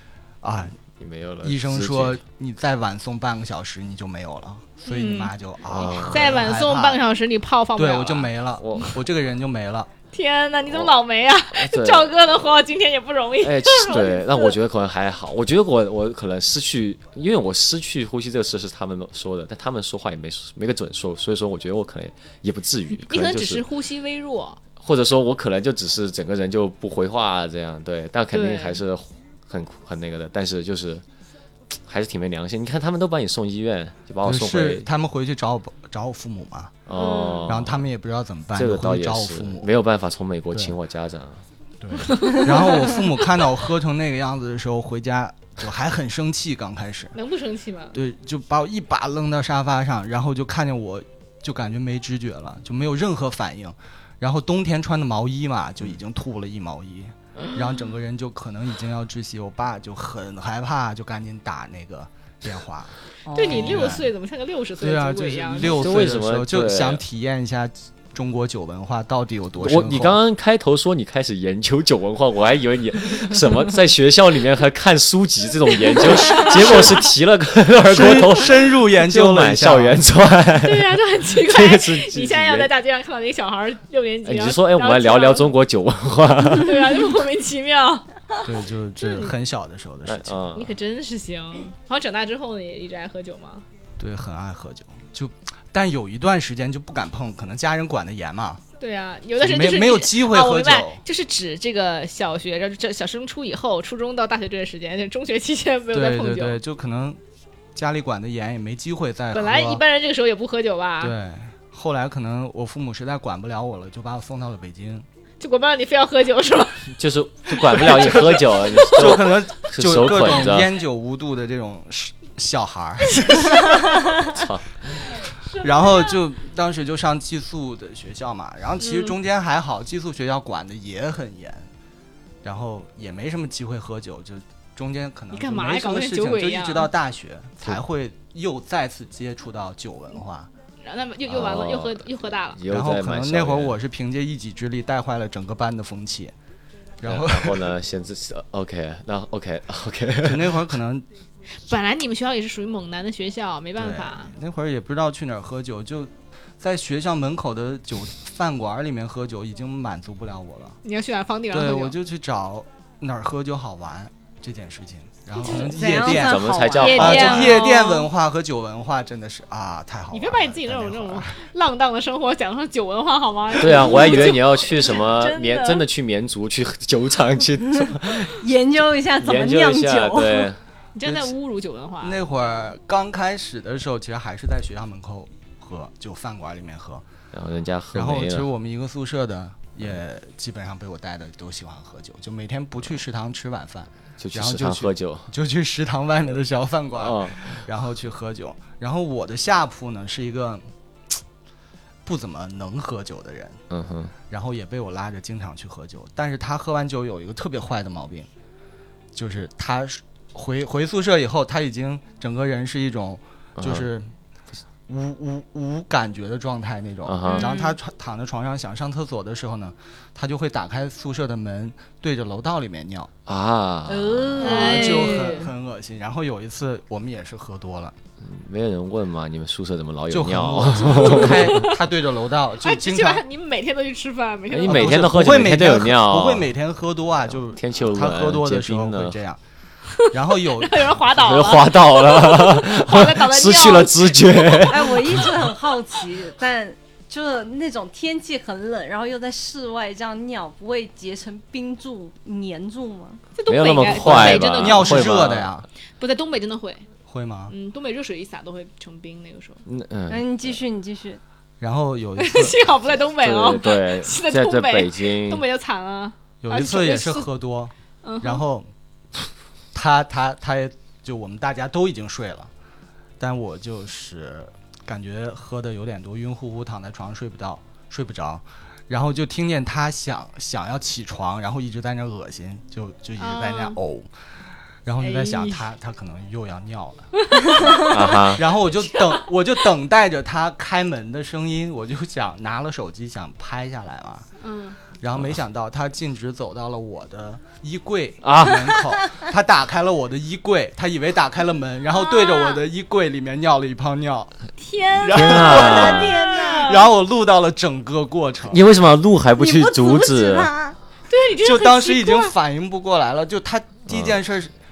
啊，你没有了。医生说，你再晚送半个小时你就没有了，所以你妈就啊嗯再晚送半个小小时，你炮放不了对了我就。没了，我我这个人就没了，天哪，你怎么老没啊？对赵哥能活到今天也不容易。哎，其实对，那我觉得可能还好。我觉得我我可能失去，因为我失去呼吸这个事是他们说的，但他们说话也没没个准数，所以说我觉得我可能也不至于，你可能能就只是是呼吸微弱，或者说我可能就只是整个人就不回话这样，对，但肯对定还是很很那个的，但是就是嘖还是挺没良心。你看他们都把你送医院，就把我就送是回他们回去找我找我父母嘛，嗯哦，然后他们也不知道怎么办，这个就倒回去也找我是父母没，有办法从美国对请我家长，对，然后我父母看到我喝成那个样子的时候，回家就还很生气，刚开始。能不生气吗？对，就把我一把扔到沙发上，然后就看见我，就感觉没知觉了，就没有任何反应。然后冬天穿的毛衣嘛，就已经吐了一毛衣，然后整个人就可能已经要窒息。我爸就很害怕，就赶紧打那个电话。对你哦六岁怎么像个六十岁对啊，的就鬼一是样？六这岁为的什时么候就对想体验一下中国酒文化到底有多深我厚。你刚刚开头说你开始研究酒文化，我还以为你什么在学校里面还看书籍这种研 究，结果是提了个 二锅头深深入研就究了买一校下 园转。对啊呀、就很奇怪这。个是你现在要在大街上看到一个小孩儿六年级，哎你然就后说哎，我们来聊聊，中国酒 文化。然后对 啊，就莫名其妙。对，就是这很小的时候的事情。嗯 你，可真是行。然后长大之后呢，也一直爱喝酒吗？对，很爱喝酒，就但有一段时间就不敢碰，可能家人管得严嘛。对啊，有的人没就是没有机会啊，喝我明白酒，就是指这个小学这这小升初以后，初中到大学这段时间，就中学期间没有再对碰对酒。对，就可能家里管得严，也没机会再喝。本来一般啊人这个时候也不喝酒吧，对，后来可能我父母实在管不了我了，就把我送到了北京，就管不了你非要喝酒是吧？ 就是就管不了你喝酒，你 就可能是就手各捆种着。烟酒无度的这种是小孩儿。 操，然后啊就当时就上寄宿的学校嘛，然后其实嗯中间还好，寄宿学校管的也很严，然后也没什么机会喝酒，就中间可能你干嘛呀就没什么事搞得跟酒情，鬼就一样一直到大 学才会又再次接触到酒文化。然后那么又又完了，哦又喝又喝大了。以后然后再可买能校那会儿园我是凭借一己之力带坏了整个班的风 气，然后哎然后呢，先自己呃 OK，那 OK OK，就那会儿可能本来你们学校也是属于猛男的学校，没办法。那会儿也不知道去哪儿喝酒，就在学校门口的酒饭馆里面喝酒，已经满足不了我了。你要去哪儿放地上对，喝我酒？就去找哪儿喝酒好玩这件事情，然后可能怎夜样店算怎么才好玩叫夜好啊，店玩啊这夜店文化和酒文化真的是啊，太好玩了。你别把你自己那种在那会儿种浪荡的生活讲成酒文化好吗？对啊，我还以为你要去什么真的绵，真的去绵竹去酒厂去研究一下怎么研究酿一下，酒，对，你这样在侮辱酒文化。那会儿刚开始的时候，其实还是在学校门口喝，就饭馆里面喝。然后人家喝然后没其实了，我们一个宿舍的也基本上被我带的都喜欢喝酒，就每天不去食堂吃晚饭，就去然后食就堂去喝酒。就去食堂外面的小饭馆。哦，然后去喝酒。然后我的下铺呢是一个不怎么能喝酒的人，嗯哼，然后也被我拉着经常去喝酒。但是他喝完酒有一个特别坏的毛病，就是他回回宿舍以后，他已经整个人是一种就嗯是无、无无感觉的状态那种。嗯哼然后他床躺在床上想上厕所的时候呢，他就会打开宿舍的门，对着楼道里面尿。哎啊，啊，呃就很很恶心。然后有一次我们也是喝多了，没有人问嘛，你们宿舍怎么老就有很尿？啊恶 心就开他对着楼道，就哎，经基常本上你们每天都去吃饭，每天哎都你啊每不天是都喝不酒会每每天都有喝尿不会每天喝多啊，就是天气又他冷，喝多的时结候冰会的，这样。然后 有有人滑倒有人了，滑倒了，滑 在倒在失尿去了知觉。哎，我一直很好奇， 但就是那种天气很冷，然后又在室外这样尿，不会结成冰柱粘住吗？在东没北有那么应该快东北真吧的尿是会热吗的呀，不在东北真的会，会吗？嗯，东北热水一洒都会成冰，那个时候嗯那嗯，哎你继续，你继续。然后有 一次幸好不在东北哦对，对，是在在东在北北 京东，北就惨了。有一次也是喝多，嗯哼，然后他他他也就我们大家都已经睡了，但我就是感觉喝的有点多，晕乎乎躺在床上睡不到睡不着。然后就听见他想想要起床，然后一直在那儿恶心，就就一直在那儿啊呕，然后就在想哎他他可能又要尿了，啊哈，然后 我就等，我就等待着他开门的声音，我就想拿了手机想拍下来嘛，嗯，然后没想到他径直走到了我的衣柜啊门 口，他打开了我的衣柜，他以为打开了门，然后对着我的衣柜里面尿了一泡尿，天天啊！天嗯哪！然后我录到了整个过程，你为什么路还不你去不阻止止？他，啊对你这就个嗯当很时奇已经怪反应不过来了，就他第一件事是，